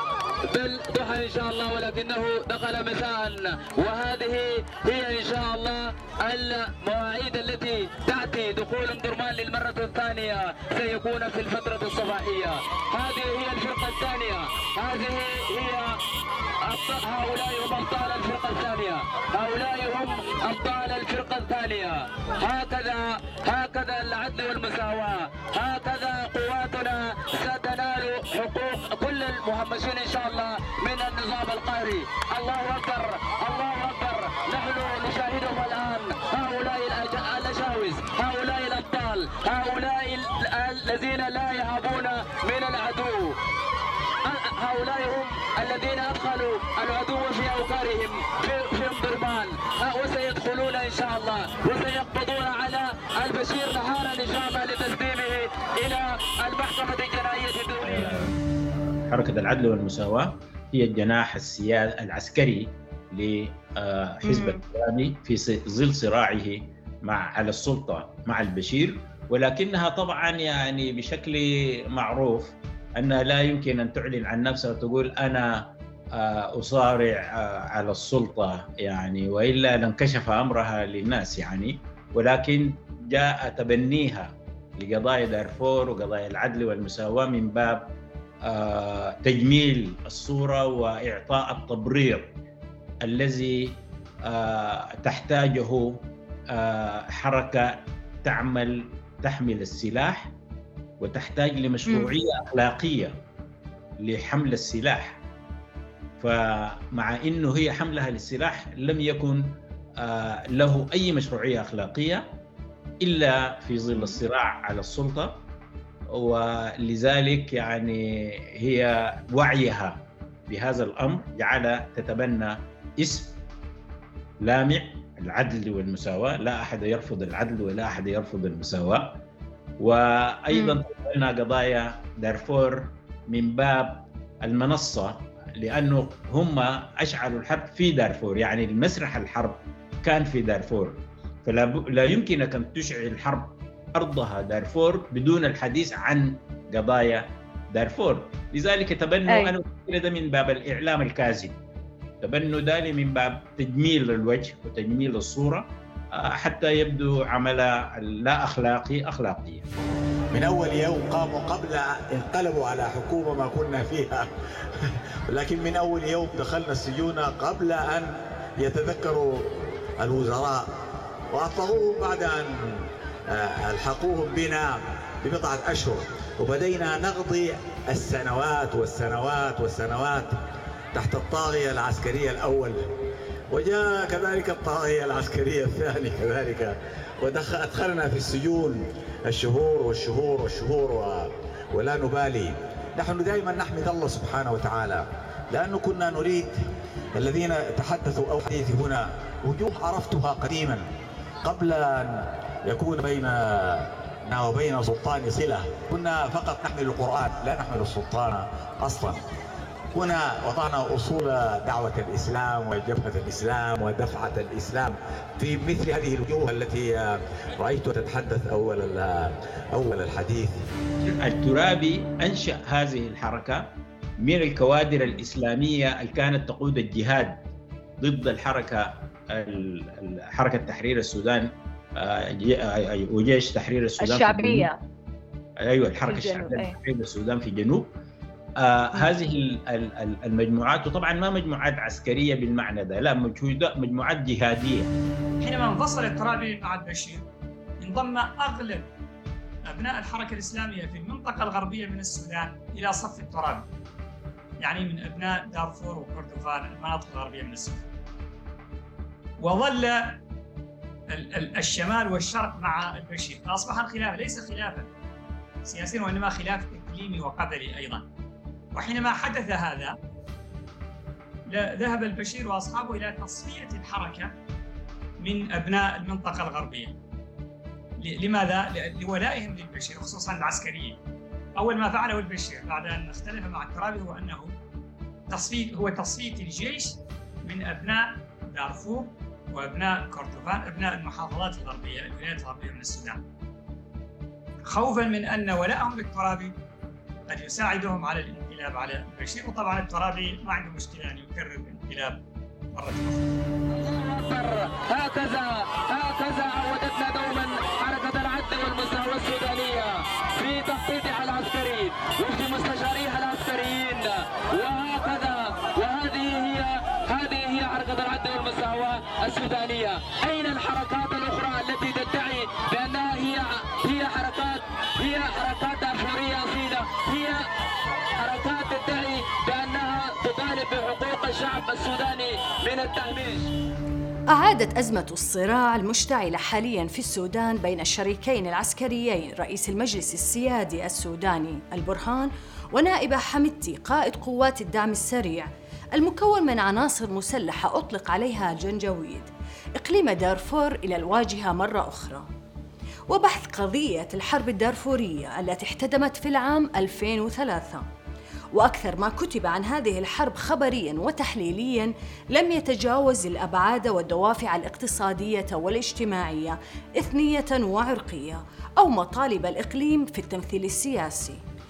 بالضحى إن شاء الله ولكنه دخل مساء وهذه هي إن شاء الله المواعيد التي تأتي دخول درمان للمرة الثانية. سيكون في الفترة الصباحية. هذه هي الفرقة الثانية. هذه هي هؤلاء هم أبطال الفرقة الثانية. هؤلاء هم أبطال الفرقة الثانية. هكذا هكذا العدل والمساواة. هكذا قواتنا ستنال حقوق كل المهمشين إن شاء الله من النظام القهري الله أكبر الله أكبر. نحن نشاهدهم الآن. هؤلاء الأجاوز هؤلاء الأبطال هؤلاء الذين لا يهابون من العدو. هؤلاء هم الذين أدخلوا العدو في أوكارهم في في وسيدخلون إن شاء الله وسيقبضون على البشير نهارا إن شاء الله لتسليمه إلى المحكمة الجنائية الدولية. حركة العدل والمساواة هي الجناح السياسي العسكري لحزب الإسلامي في ظل صراعه مع على السلطة مع البشير. ولكنها طبعا يعني بشكل معروف انها لا يمكن أن تعلن عن نفسها وتقول أنا أصارع على السلطة يعني وإلا لانكشف أمرها للناس يعني. ولكن جاء تبنيها لقضايا دارفور وقضايا العدل والمساواة من باب تجميل الصورة وإعطاء التبرير الذي تحتاجه حركة تعمل تحمل السلاح وتحتاج لمشروعية أخلاقية لحمل السلاح. فمع إنه هي حملها للسلاح لم يكن له أي مشروعية أخلاقية إلا في ظل الصراع على السلطة. ولذلك يعني هي وعيها بهذا الأمر جعل تتبنى اسم لامع العدل والمساواة، لا أحد يرفض العدل ولا أحد يرفض المساواة. وأيضا تبنى قضايا دارفور من باب المنصة لأنه هم اشعلوا الحرب في دارفور، يعني المسرح الحرب كان في دارفور. فلا لا يمكنك أن تشعل الحرب أرضها دارفور بدون الحديث عن قضايا دارفور. لذلك تبنوا أي. أنا ده من باب الإعلام الكاذب. تبنوا ذلك من باب تجميل الوجه وتجميل الصورة حتى يبدو عمل لا أخلاقي أخلاقيا. من أول يوم قاموا قبل انقلبوا على حكومة ما كنا فيها. لكن من أول يوم دخلنا السجون قبل أن يتذكروا الوزراء. واطلقوهم بعد أن ألحقوهم بنا ببضعة أشهر. وبدينا نقضي السنوات والسنوات والسنوات تحت الطاغية العسكرية الأول. وجاء كذلك الطاغية العسكرية الثاني كذلك. وادخلنا في السجون الشهور والشهور والشهور و... ولا نبالي. نحن دائما نحمد الله سبحانه وتعالى. لأنه كنا نريد الذين تحدثوا أو حديث هنا وجوه عرفتها قديما. قبل أن يكون بيننا وبين سلطان صلة كنا فقط نحمل القرآن لا نحمل السلطان أصلا هنا وضعنا أصول دعوة الإسلام وجبهة الإسلام ودفعة الإسلام في مثل هذه الوجوه التي رأيت تتحدث أول أول الحديث. الترابي أنشأ هذه الحركة من الكوادر الإسلامية اللي كانت تقود الجهاد ضد الحركة حركة تحرير السودان وجيش تحرير السودان الشعبية. أيوه الحركة الشعبية لتحرير السودان في الجنوب. آه هذه المجموعات وطبعا ما مجموعات عسكرية بالمعنى ده لا مجموعات جهادية. حينما انفصل الترابي مع البشير انضم أغلب أبناء الحركة الإسلامية في المنطقة الغربية من السودان إلى صف الترابي. يعني من أبناء دارفور وكردفان المناطق الغربية من السودان. وظل الشمال والشرق مع البشير فأصبح الخلاف ليس خلافا سياسيا وإنما خلاف إقليمي وقبلي أيضا وحينما حدث هذا ذهب البشير وأصحابه إلى تصفية الحركة من أبناء المنطقة الغربية. لماذا؟ لولائهم للبشير خصوصا العسكريين. أول ما فعله البشير بعد أن اختلف مع الترابي هو أنه تصفية هو تصفية الجيش من أبناء دارفور وأبناء كردفان أبناء المحافظات الغربية الولايات الغربية من السودان. خوفا من أن ولاءهم للترابي قد يساعدهم على الانقلاب على البشير وطبعا الترابي ما عنده مشكلة ان يكرر الانقلاب مرة أخرى. هكذا هكذا عودتنا دوما حركه العدل والمساواة السودانية في تخطيطها العسكري. وفي الشعب السوداني من التهميش. أعادت أزمة الصراع المشتعلة حاليا في السودان بين الشريكين العسكريين رئيس المجلس السيادي السوداني البرهان ونائبة حمدتي قائد قوات الدعم السريع. المكون من عناصر مسلحة أطلق عليها الجنجويد إقليم دارفور إلى الواجهة مرة أخرى. وبحث قضية الحرب الدارفورية التي احتدمت في العام 2003 وأكثر ما كتب عن هذه الحرب خبريا وتحليليا لم يتجاوز الأبعاد والدوافع الاقتصادية والاجتماعية إثنية وعرقية أو مطالب الإقليم في التمثيل السياسي.